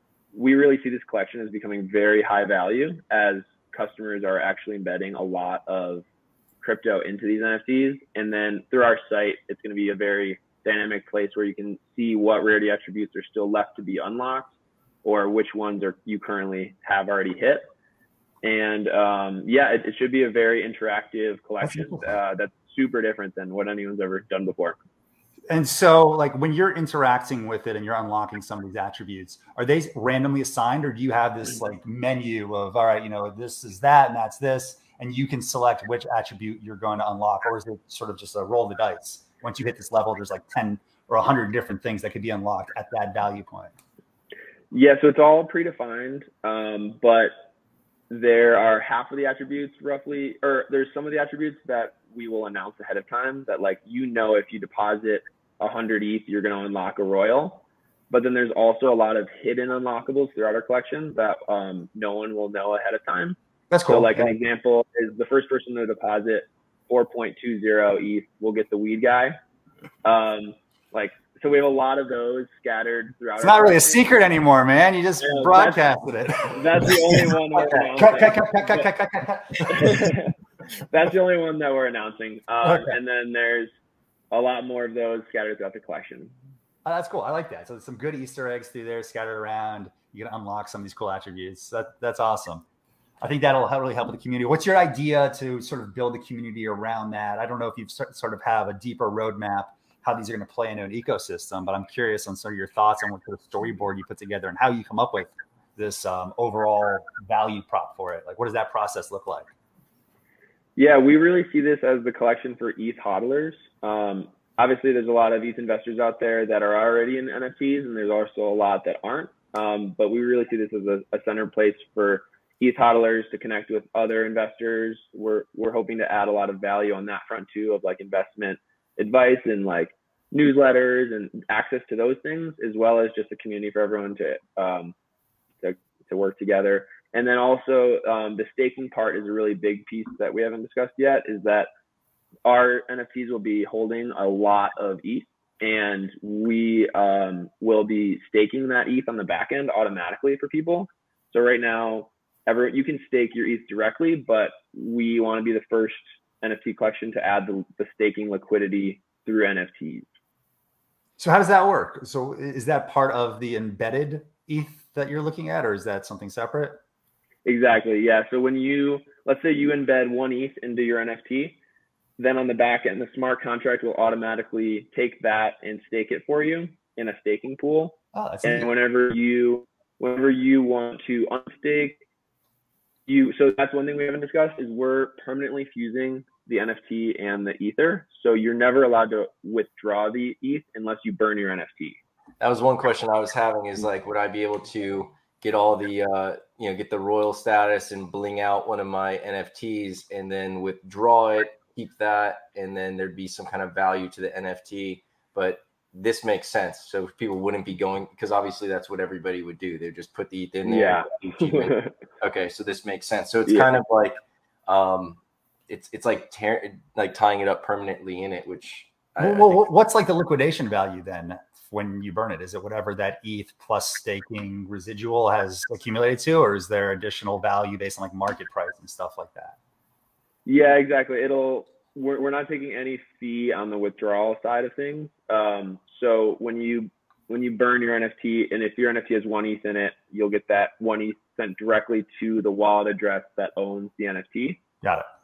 we really see this collection as becoming very high value as customers are actually embedding a lot of crypto into these NFTs. And then through our site, it's going to be a very dynamic place where you can see what rarity attributes are still left to be unlocked or which ones are you currently have already hit. And um, yeah, it, it, should be a very interactive collection uh, that's super different than what anyone's ever done before and so like when you're interacting with it and you're unlocking some of these attributes are they randomly assigned or do you have this like menu of all right you know this is that and that's this and you can select which attribute you're going to unlock or is it sort of just a roll the dice? Once you hit this level there's like 10 or 100 different things that could be unlocked at that value point. Yeah so it's all predefined um, but there are half of the attributes roughly or there's some of the attributes that we will announce ahead of time that like you know if you deposit 100 ETH you're going to unlock a royal. But then there's also a lot of hidden unlockables throughout our collection that um, no one will know ahead of time. That's cool. So like an example is the first person to deposit 4.20 ETH will get the weed guy. Um, like so we have a lot of those scattered throughout. It's not really a secret anymore, man. You just yeah, broadcasted that's, it. That's the only one. That's the only one that we're announcing. Um, okay. And then there's a lot more of those scattered throughout the collection. Oh, that's cool. I like that. So some good Easter eggs through there scattered around. You can unlock some of these cool attributes. That that's awesome. I think that'll really help the community. What's your idea to sort of build the community around that? I don't know if you've sort of have a deeper roadmap how these are going to play into an ecosystem, but I'm curious on sort of your thoughts on what sort of storyboard you put together and how you come up with this um, overall value prop for it. Like, what does that process look like? Yeah, we really see this as the collection for ETH hodlers. Um, obviously, there's a lot of ETH investors out there that are already in NFTs, and there's also a lot that aren't. Um, but we really see this as a, a, center place for ETH hodlers to connect with other investors. We're we're hoping to add a lot of value on that front too, of like investment advice and like newsletters and access to those things, as well as just a community for everyone to um, to to work together. And then also um, the staking part is a really big piece that we haven't discussed yet. Is that our NFTs will be holding a lot of ETH, and we um, will be staking that ETH on the back end automatically for people. So right now, ever you can stake your ETH directly, but we want to be the first NFT collection to add the, the staking liquidity through NFTs. So how does that work? So is that part of the embedded ETH that you're looking at, or is that something separate? Exactly. Yeah. So when you let's say you embed one ETH into your NFT, then on the back end, the smart contract will automatically take that and stake it for you in a staking pool. Oh, and easy. whenever you whenever you want to unstake, you so that's one thing we haven't discussed is we're permanently fusing the NFT and the ether. So you're never allowed to withdraw the ETH unless you burn your NFT. That was one question I was having is like, would I be able to get all the, uh, you know, get the royal status and bling out one of my NFTs and then withdraw it, keep that, and then there'd be some kind of value to the NFT. But this makes sense. So people wouldn't be going because obviously that's what everybody would do. They just put the ETH in there. Yeah. okay, so this makes sense. So it's yeah. kind of like um it's it's like tear, like tying it up permanently in it, which well, I, well what's like the liquidation value then when you burn it? Is it whatever that ETH plus staking residual has accumulated to, or is there additional value based on like market price and stuff like that? Yeah, exactly. It'll we're, we're not taking any fee on the withdrawal side of things. Um, so when you when you burn your NFT, and if your NFT has one ETH in it, you'll get that one ETH sent directly to the wallet address that owns the NFT. Got it